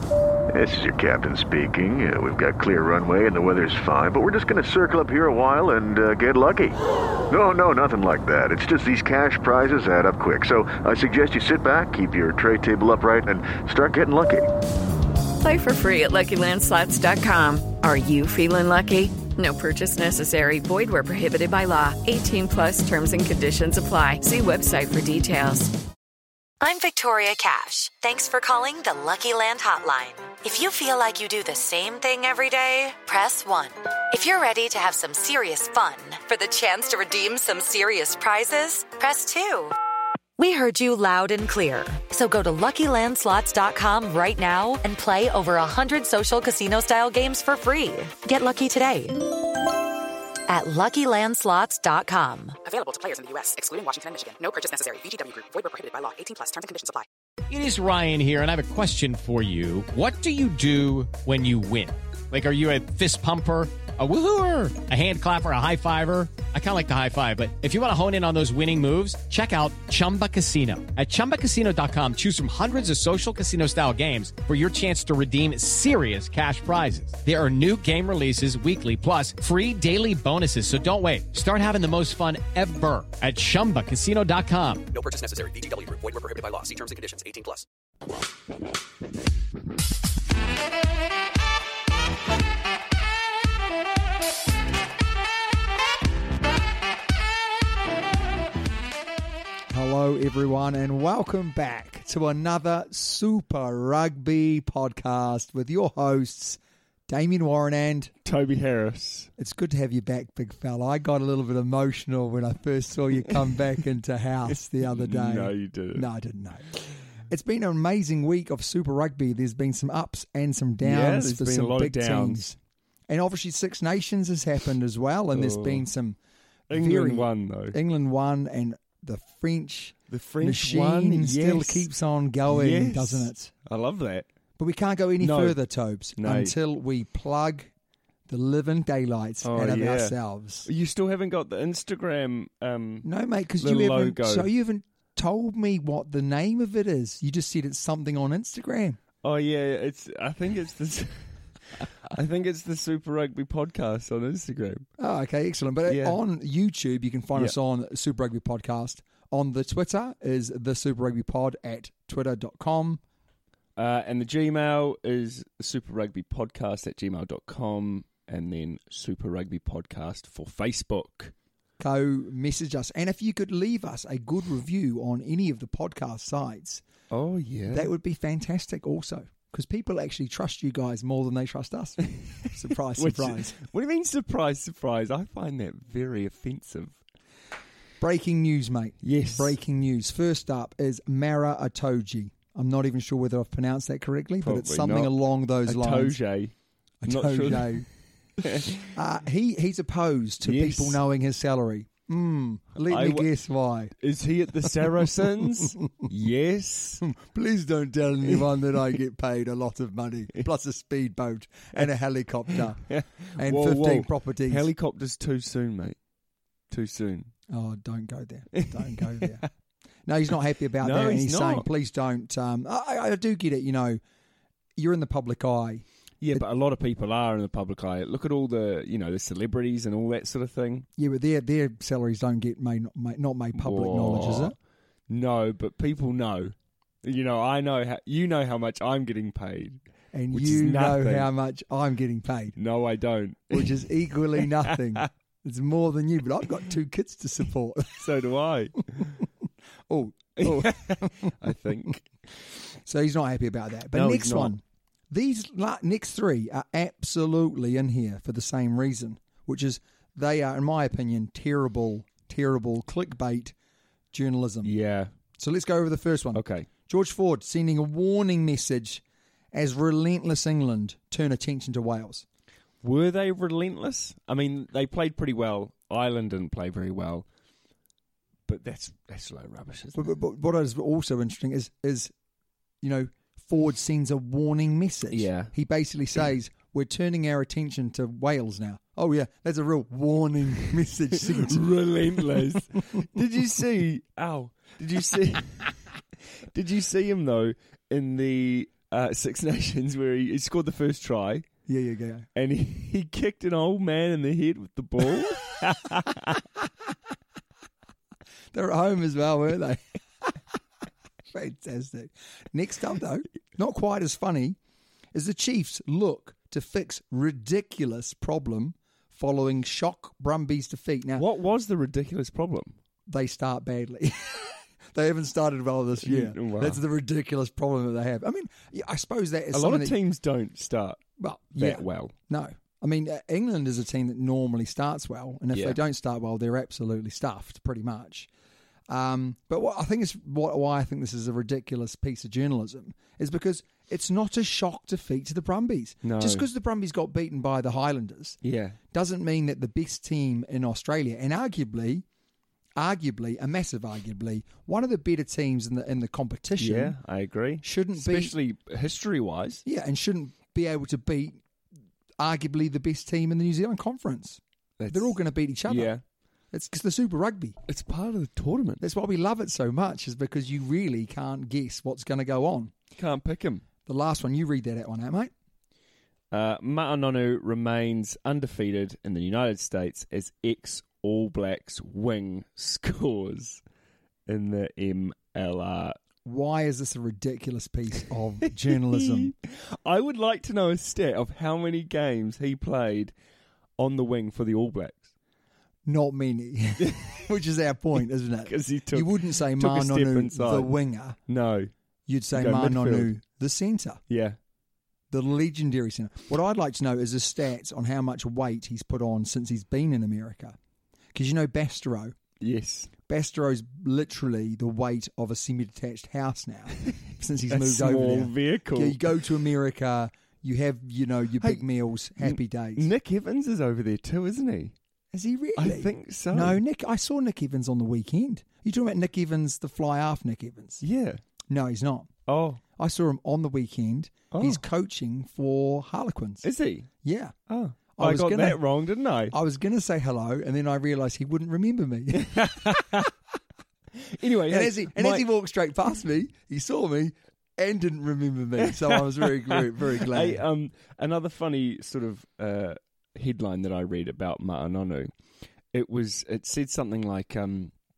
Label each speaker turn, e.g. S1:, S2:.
S1: This is your captain speaking. Uh, we've got clear runway and the weather's fine, but we're just going to circle up here a while and uh, get lucky. No, no, nothing like that. It's just these cash prizes add up quick. So I suggest you sit back, keep your tray table upright, and start getting lucky.
S2: Play for free at LuckyLandSlots.com. Are you feeling lucky? No purchase necessary. Void where prohibited by law. 18 plus terms and conditions apply. See website for details.
S3: I'm Victoria Cash. Thanks for calling the Lucky Land Hotline. If you feel like you do the same thing every day, press 1. If you're ready to have some serious fun for the chance to redeem some serious prizes, press 2. We heard you loud and clear. So go to LuckyLandSlots.com right now and play over 100 social casino-style games for free. Get lucky today at LuckyLandSlots.com.
S4: Available to players in the U.S., excluding Washington and Michigan. No purchase necessary. VGW Group. Void where prohibited by law. 18 plus. Terms and conditions apply.
S5: It is Ryan here, and I have a question for you. What do you do when you win? Like, are you a fist pumper? A woohooer, a hand clapper, a high fiver. I kind of like the high five, but if you want to hone in on those winning moves, check out Chumba Casino. At chumbacasino.com, choose from hundreds of social casino style games for your chance to redeem serious cash prizes. There are new game releases weekly, plus free daily bonuses. So don't wait. Start having the most fun ever at chumbacasino.com.
S4: No purchase necessary. VGW Group. Void where prohibited by law. See terms and conditions. 18 plus.
S6: Hello, everyone, and welcome back to another Super Rugby podcast with your hosts, Damien Warren and
S7: Toby Harris.
S6: it's good to have you back, big fella. I got a little bit emotional when I first saw you come back into house the other day.
S7: No, you didn't.
S6: No, I didn't know. It's been an amazing week of Super Rugby. There's been some ups and some downs
S7: Yeah, there's
S6: for
S7: been a
S6: some
S7: lot of
S6: big teams.
S7: downs.
S6: And obviously Six Nations has happened as well, and there's
S7: Oh.
S6: been some
S7: England
S6: very-
S7: won though.
S6: England won and the French
S7: The French
S6: machine
S7: won.
S6: still
S7: yes.
S6: keeps on going,
S7: Yes.
S6: doesn't it?
S7: I love that.
S6: But we can't go any
S7: No.
S6: further, Tobes,
S7: No.
S6: until we plug the living daylights
S7: Oh,
S6: out of
S7: yeah.
S6: ourselves.
S7: You still haven't got the Instagram. Um,
S6: No, mate, because
S7: The
S6: you haven't.
S7: logo.
S6: So you haven't told me what the name of it is. You just said it's something on Instagram.
S7: Oh yeah, it's. I think it's the. I think it's the Super Rugby podcast on Instagram.
S6: Oh, okay, excellent. But
S7: Yeah.
S6: on YouTube, you can find
S7: Yeah.
S6: us on Super Rugby Podcast. On the Twitter is the Super Rugby Pod at twitter.com.
S7: Uh, and the Gmail is Super Rugby Podcast at gmail.com and then Super Rugby Podcast for Facebook.
S6: Go message us. And if you could leave us a good review on any of the podcast sites,
S7: Oh yeah.
S6: That would be fantastic also. Because people actually trust you guys more than they trust us. surprise,
S7: Which-
S6: surprise.
S7: What do you mean surprise, surprise? I find that very offensive.
S6: Breaking news, mate.
S7: Yes.
S6: Breaking news. First up is Mara Atoji. I'm not even sure whether I've pronounced that correctly, but it's
S7: Probably
S6: something
S7: not.
S6: along those lines.
S7: Atoje. Not sure.
S6: Atoje. uh, he, he's opposed to
S7: Yes.
S6: people knowing his salary. Mm, let
S7: I
S6: me
S7: wa-
S6: guess why.
S7: Is he at the Saracens? yes.
S6: Please don't tell anyone that I get paid a lot of money, plus a speedboat and a helicopter and
S7: Whoa,
S6: 15
S7: whoa.
S6: properties.
S7: Helicopters too soon, mate. Too soon.
S6: Oh, don't go there. Don't go there. No, he's not happy about
S7: No,
S6: that. And
S7: he's
S6: he's saying,
S7: not.
S6: please don't. Um, I, I do get it. You know, you're in the public eye.
S7: Yeah, but a lot of people are in the public eye. Look at all the, you know, the celebrities and all that sort of thing.
S6: Yeah, but their their salaries don't get made made- not made public
S7: Whoa.
S6: knowledge, is it?
S7: No, but people know. You know, I know how, you know how much I'm getting paid.
S6: And
S7: Which is
S6: you know
S7: nothing.
S6: how much I'm getting paid,
S7: No, I don't.
S6: which is equally nothing. It's more than you, but I've got two kids to support.
S7: so do I.
S6: oh,
S7: I think.
S6: so he's not happy about that. But
S7: No, he's
S6: next
S7: not.
S6: one, these la- next three are absolutely in here for the same reason, which is they are, in my opinion, terrible, terrible clickbait journalism.
S7: Yeah.
S6: So let's go over the first one.
S7: Okay.
S6: George Ford sending a warning message as relentless England turn attention to Wales.
S7: Were they relentless? I mean, they played pretty well. Ireland didn't play very well. But that's that's low rubbish, isn't
S6: But,
S7: it?
S6: but, but what is also interesting is is you know Ford sends a warning message.
S7: Yeah.
S6: he basically says we're turning our attention to Wales now. Oh yeah, that's a real warning message. signature.
S7: relentless. did you see? Ow! Did you see? Did you see him though in the uh, Six Nations where he, he scored the first try
S6: Yeah, yeah, yeah.
S7: and he, he kicked an old man in the head with the ball?
S6: They're at home as well, weren't they? Fantastic. Next up, though, not quite as funny, is the Chiefs look to fix ridiculous problem following shock Brumbies defeat. Now
S7: what was the ridiculous problem?
S6: they start badly. they haven't started well this year.
S7: Yeah, wow.
S6: That's the ridiculous problem that they have. I mean, yeah, I suppose that is
S7: A lot
S6: something
S7: of
S6: that-
S7: teams don't start
S6: Well, yeah,
S7: that well.
S6: no. I mean, uh, England is a team that normally starts well, and if
S7: Yeah.
S6: they don't start well, they're absolutely stuffed, pretty much. Um, but what I think is what, why I think this is a ridiculous piece of journalism is because it's not a shock defeat to the Brumbies.
S7: No.
S6: Just because the Brumbies got beaten by the Highlanders
S7: Yeah.
S6: doesn't mean that the best team in Australia and arguably, arguably a massive arguably one of the better teams in the in the competition.
S7: Yeah, I agree.
S6: Shouldn't be-
S7: especially history wise.
S6: Yeah, and shouldn't be able to beat arguably the best team in the New Zealand Conference. They're all going to beat each other.
S7: Yeah,
S6: It's 'cause the Super Rugby.
S7: it's part of the tournament.
S6: That's why we love it so much, is because you really can't guess what's going to go on.
S7: Can't pick him.
S6: The last one, you read that out one out, mate.
S7: Uh, Ma'anonu remains undefeated in the United States as ex All Blacks wing scores in the MLR.
S6: Why is this a ridiculous piece of journalism?
S7: I would like to know a stat of how many games he played on the wing for the All Blacks.
S6: Not many, which is our point, isn't it?
S7: 'Cause he took-
S6: you wouldn't say
S7: took a step
S6: Manonu
S7: inside.
S6: the winger.
S7: No.
S6: You'd say
S7: You go
S6: Manonu
S7: midfield.
S6: the centre.
S7: Yeah.
S6: the legendary center. What I'd like to know is the stats on how much weight he's put on since he's been in America. Because you know Bastereau,
S7: Yes.
S6: Bastereau's literally the weight of a semi-detached house now since he's
S7: A
S6: moved over
S7: small
S6: there.
S7: vehicle.
S6: Yeah, you go to America, you have you know your
S7: Hey,
S6: big meals, happy days.
S7: Nick Evans is over there too, isn't he?
S6: is he really?
S7: I think so.
S6: No, Nick. I saw Nick Evans on the weekend. You talking about Nick Evans, the fly half Nick Evans?
S7: Yeah.
S6: No, he's not.
S7: Oh,
S6: I saw him on the weekend.
S7: Oh.
S6: He's coaching for Harlequins.
S7: is he?
S6: yeah.
S7: Oh,
S6: I
S7: I,
S6: was
S7: got
S6: gonna- Oh.
S7: that wrong, didn't I?
S6: I was going to say hello, and then I realised he wouldn't remember me.
S7: Anyway,
S6: and
S7: hey,
S6: as he, and as
S7: my-
S6: he walked straight past me, he saw me and didn't remember me. So I was very, very, very glad.
S7: Hey, um, another funny sort of uh, headline that I read about Ma'anonu, it was it said something like um,